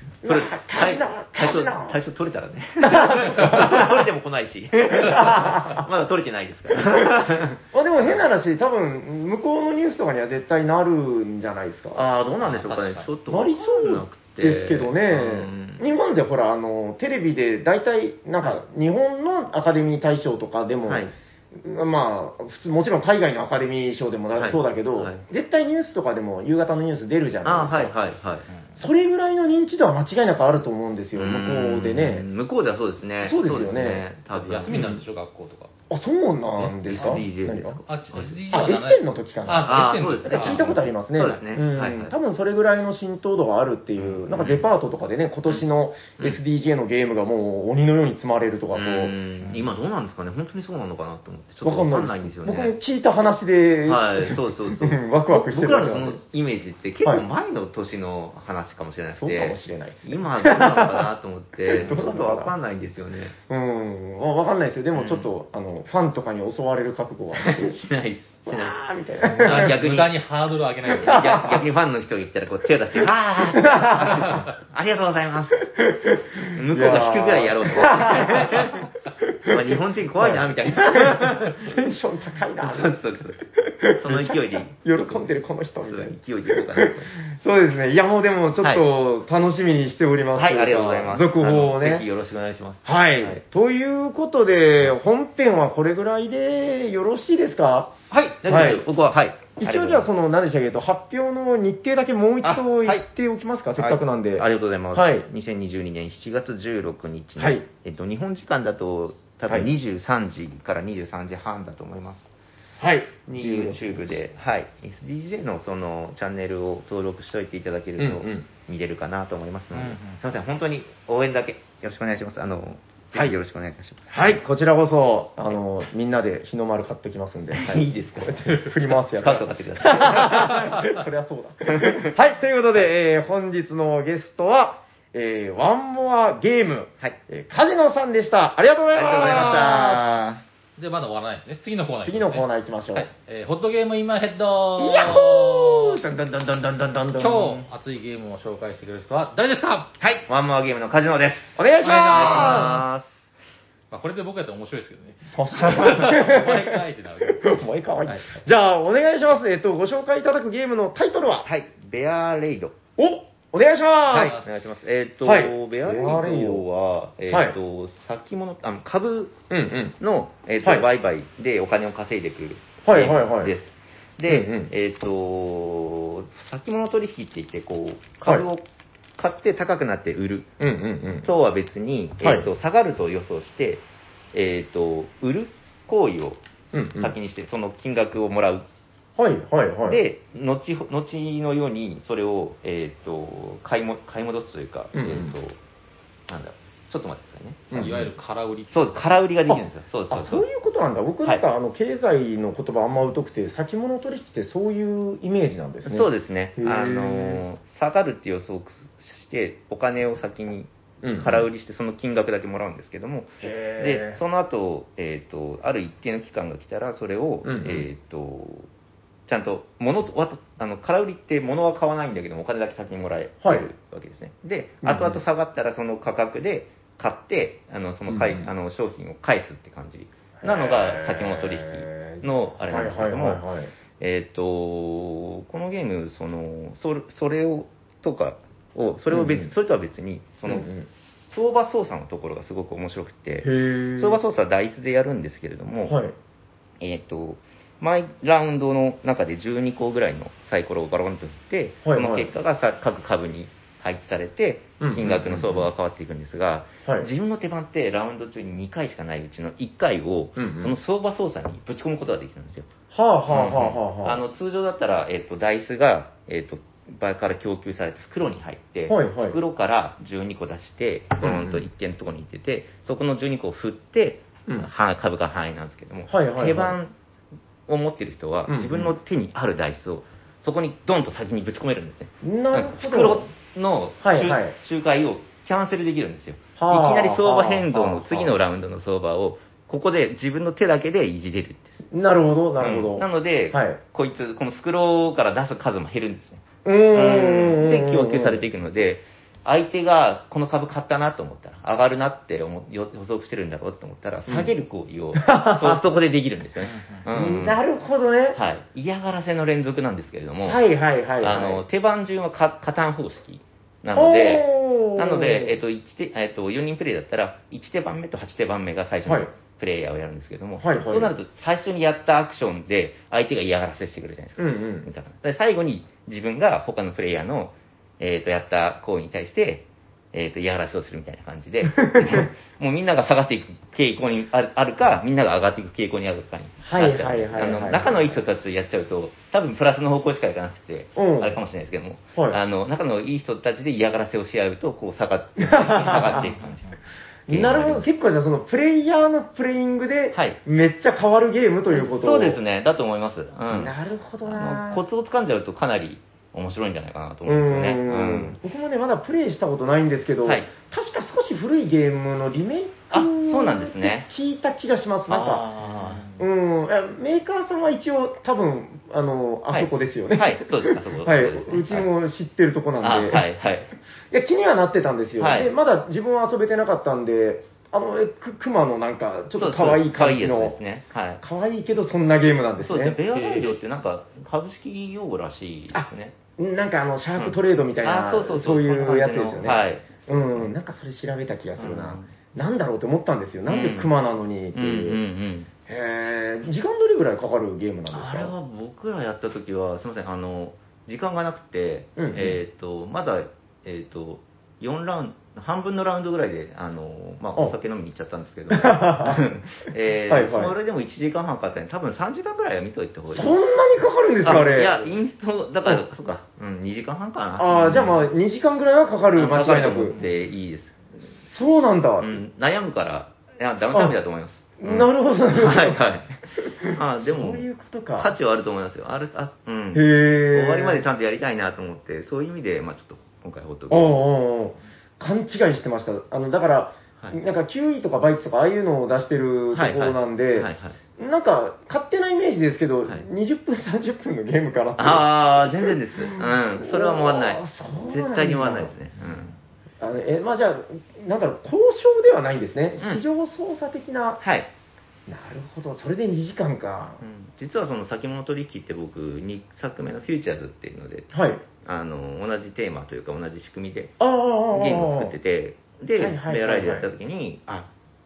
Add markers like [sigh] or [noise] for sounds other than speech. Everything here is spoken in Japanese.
う。うわカジノ最カジ初、ノ最初取れたら [laughs] ね。取れても来ないし。まだ取れてないですから。あでも変な話、多分、向こうのニュースとかには絶対なるんじゃないですか。ああ、どうなんでしょうかねあ。確ちかょにっとなりそうですけどねうん。日本でほら、あの、テレビで大体、なんか、日本のアカデミー大賞とかでも、はいまあ、普通、もちろん海外のアカデミー賞でもはいそうだけど、はい絶対ニュースとかでも夕方のニュース出るじゃあなあ、いですか。はいはいはい。それぐらいの認知度は間違いなくあると思うんですよ、向こうでうね。ん向こうではそうですね。そうですよね多分休みになるんでしょ、学校とか。あ、そうなんですか SDJ 何がですかあっち、SDG あ、はエならッないセンの時かな。あ、あエッセンの時そうかですね聞いたことありますね。そうですねんはいはい多分それぐらいの浸透度があるっていう、なんかデパートとかでね、今年の SDJ のゲームがもう鬼のように積まれるとか、こうう、ん今どうなんですかね、本当にそうなのかなと思って、ちょっわとかんわかんなないいんでですすよね。僕も聞いた話で、はい、そうそうそううん。 [laughs] ワクワクしてる僕らだけなのそんのでイメージって結構前の年の話かもしれなくて、そうかもしれないですね。今どうなのかなと思って、ち [laughs] どうなのかょなっとわかんないんですよね。うん、わわかんないですよ。でもちょっと、あの、ファンとかに襲われる覚悟はしてる。しないです。しないわーみたいな。あ逆に無駄にハードルを上げないで。逆逆にファンの人が来たらこう手を [laughs] 出して、ああ、ありがとうございます。向こうが引くぐらい [laughs] やろうと思って。まあ日本人怖いな、みたい [laughs] な。テンション高いな。そうそうそう [laughs] その勢いで。喜んでるこの人そうみたいな。勢いでいこうかなと思って。そうですね。いや、もうでも、ちょっと楽しみにしております。はい、ありがとうございます。続報をあのぜひね。よろしくお願いします。はい、はいということで、本編はこれぐらいでよろしいですかはい、大丈夫です。僕は、はい。一応じゃあ、その、の、何でしたっけ、えっと発表の日程だけもう一あ度はい言っておきますか、せっかくなんで。ありがとうございます。はい2022年7月16日の、はいえっと、日本時間だと、多はい分23時から23時半だと思います。はい。に YouTube で、はい、SDJ のそのチャンネルを登録しておいていただけるとうんうん見れるかなと思いますので、うんうんすいません、本当に応援だけよろしくお願いします。あの、ははいい、よろしくお願いいたします。、はい、こちらこそ、あの、みんなで日の丸買ってきますんで。はいいですか [laughs] 振り回すやつスカウト買ってください。 [laughs] そりゃそうだ。はい、ということで、えー本日のゲストは、えーワンモアゲーム、はい。えーカジノさんでした。ありがとうごあざいまりがとうございまし。したで、まだ終わらないですね。次のコーナー次のコーナーー行きましょう。はい。えーホットゲーム今ヘッドイヤッホーダンダンダンダンダンダンダン今日、熱いゲームを紹介してくれる人は誰ですかはい、ワンモアゲームのカジノです。お願いしおま願まあ、これで僕やったら面白いですけどね。すおっしゃ毎回ってなるけどる。もういいかわいいはい。じゃあ、お願いします。えっと、ご紹介いただくゲームのタイトルははい、ベアレイド。おお願いしはいま、お願いします。えっ、と、はいベアレイドは、ベえっ、アレイドと、先物、あの、株す。うんうん。の、えっとはい売買でお金を稼いでいくるはいはいはいです。で、うんうんえっ、と、先物取引って言って、こう、はい株を買って高くなって売るうんうんとは別に、はいえっと下がると予想して、えっと売る行為をうんうん。先にして、その金額をもらう。はいはいはい。、で、後ほ後のようにそれを、えっと買いも買い戻すというか、うんうんえっとなんだちょっと待ってくださいね。うんいわゆる空売り。そうです、空売りができるんですよ。そうそうあそういうことなんだ、僕なんはかあの経済の言葉あんま疎くて、先物取引ってそういうイメージなんですね。そうですね。へーあの、下がるっていう予想をして、お金を先にうん空売りして、その金額だけもらうんですけども、へで、ーその後、えっ、と、ある一定の期間が来たら、それを、うんうんえっ、と、ちゃんと物とわたあの空売りって物は買わないんだけどもお金だけ先にもらえるはいわけですね、でうんうん後々下がったらその価格で買ってあのその買い、うんうんあの商品を返すって感じなのが先物取引のあれなんですけども、はいはいはいはいえっ、と、このゲーム、その、それそれを、とかを、それを別、うんうんそれとは別に、その、うんうん相場操作のところがすごく面白くて、へえ相場操作はダイスでやるんですけれども、はいえっ、と、毎ラウンドの中で12個ぐらいのサイコロをバロンと振って、はいそのはい結果がさ各株に配置されて、うん金額の相場が変わっていくんですが、はい自分の手番ってラウンド中に2回しかないうちの1回を、うんうんその相場操作にぶち込むことができるんですよ。はあはあはあはああの通常だったら、えっとダイスが、えっと場から供給されて袋に入って、はいはい袋から12個出してうドんうんーンと一点のところに行っててそこの12個を振って、うんは株が範囲なんですけども、はいはいはい手番を持ってる人は、うんうん自分の手にあるダイスをそこにドンと先にぶち込めるんですねなるほど袋の仲,、はいはい仲介をキャンセルできるんですよ、はあいきなり相場変動はあはのあ次のラウンドの相場をここで自分の手だけでいじれるっていうなるほどなるほど、うんなので、はいこいつ、このスクローから出す数も減るんですね。うーんで、供給されていくので、相手がこの株買ったなと思ったら、上がるなって思予予測してるんだろうと思ったら、うん下げる行 [laughs] 為を、そそこでできるんですよね。うんなるほどねはい。嫌がらせの連続なんですけれども、はいはいはいはいあの手番順はか加担方式なので、おーなので、えっと一手えっと4人プレイだったら、1手番目と8手番目が最初はのいプレイヤーをやるんですけども、はいはいそうなると最初にやったアクションで相手が嫌がらせしてくるじゃないですか。うんうんだからで最後に自分が他のプレイヤーの、えっとやった行為に対して、えっと嫌がらせをするみたいな感 [laughs] じで、もうみんなが下がっていく傾向にあるあるか、みんなが上がっていく傾向にあるかにはいなっちゃうんですはいはいはいあの仲のいい人たちとやっちゃうと、多分プラスの方向しかいかなくて、うんあれかもしれないですけども、はいあの仲のいい人たちで嫌がらせをし合うと、こう下 [laughs] がって、下がっていく感じ。なるほど結構じゃあそのプレイヤーのプレイングで、はいめっちゃ変わるゲームということそうですね、ね、だと思います。うん、なるほどあなのコツを掴んじゃうとかなり面白いんじゃないかなと思うんですよね。うーんうん僕もね、まだプレイしたことないんですけど、はい確か少し古いゲームのリメイクあそうなんですねって聞いた気がします、なんか。あうん、えメーカーさんは一応、多分あの、あそこですよね。はいはいそうですあそ [laughs] こはい、そうですねうちも知ってるとこーなあんで、はいはい。いや気にはなってたんですよ、はいでまだ自分は遊べてなかったんで、あのえく熊のなんか、ちょっと可愛い感じそうのです可愛いやつです、ね。はい。可愛いけど、そんなゲームなんですそうですね。ね。ベアガイドってなんか株式用語らしいですね。なんかあのシャークトレードみたいな、うんあそうそうそういうやつですよそね。んな感じのはいうん、なんかそれ調べた気がするうな。んなんだろうって思ったんですよ。なんで熊なのにってうんうんいう。うん。へー時間どれぐらいかかるゲームなんあれですかは僕らやった時は、すみません、あの、時間がなくて、うんうんえっ、と、まだ、えっ、と、4ラウンド、半分のラウンドぐらいで、あの、まあ、おお酒飲みに行っちゃったんで [laughs] すけど、えーはいはいそれでも1時間半かかったんで、多分3時間ぐらいは見といた方がいい。そんなにかかるんですか、あれ。いや、インスト、だから、そうか、うん、2時間半かな。あーじゃあまあ、あ、2時間ぐらいはかかる、間違いな高と思くっ。ていいです。そうなんだ。うん、悩むから、いや、ダメダメだと思います。うんなるほど、なるほど。はいはい。あーでも、そういうことか。価値はあると思いますよ。ある、あ、うん。へー終わりまでちゃんとやりたいなと思って、そういう意味で、まあちょっと今回ほっとく。おうおうおう勘違いしてました。あの、だから、はいなんか9位とかバイトとかああいうのを出してるとこはいはいろなんで、はいはいなんか勝手なイメージですけど、はい20分30分のゲームかなってああ、全然です。うん。それは終わんないおーそうなんだ。絶対に終わんないですね。うん。あのえまあじゃあなんだろう交渉ではないんですね、うん市場操作的な、はい。なるほどそれで2時間かう、ん実はその先物取引って僕、2作目のフューチャーズっていうので、はいあの、同じテーマというか同じ仕組みでああゲああームを作ってて、で、はいレはいはいはいアライドやった時に、あ、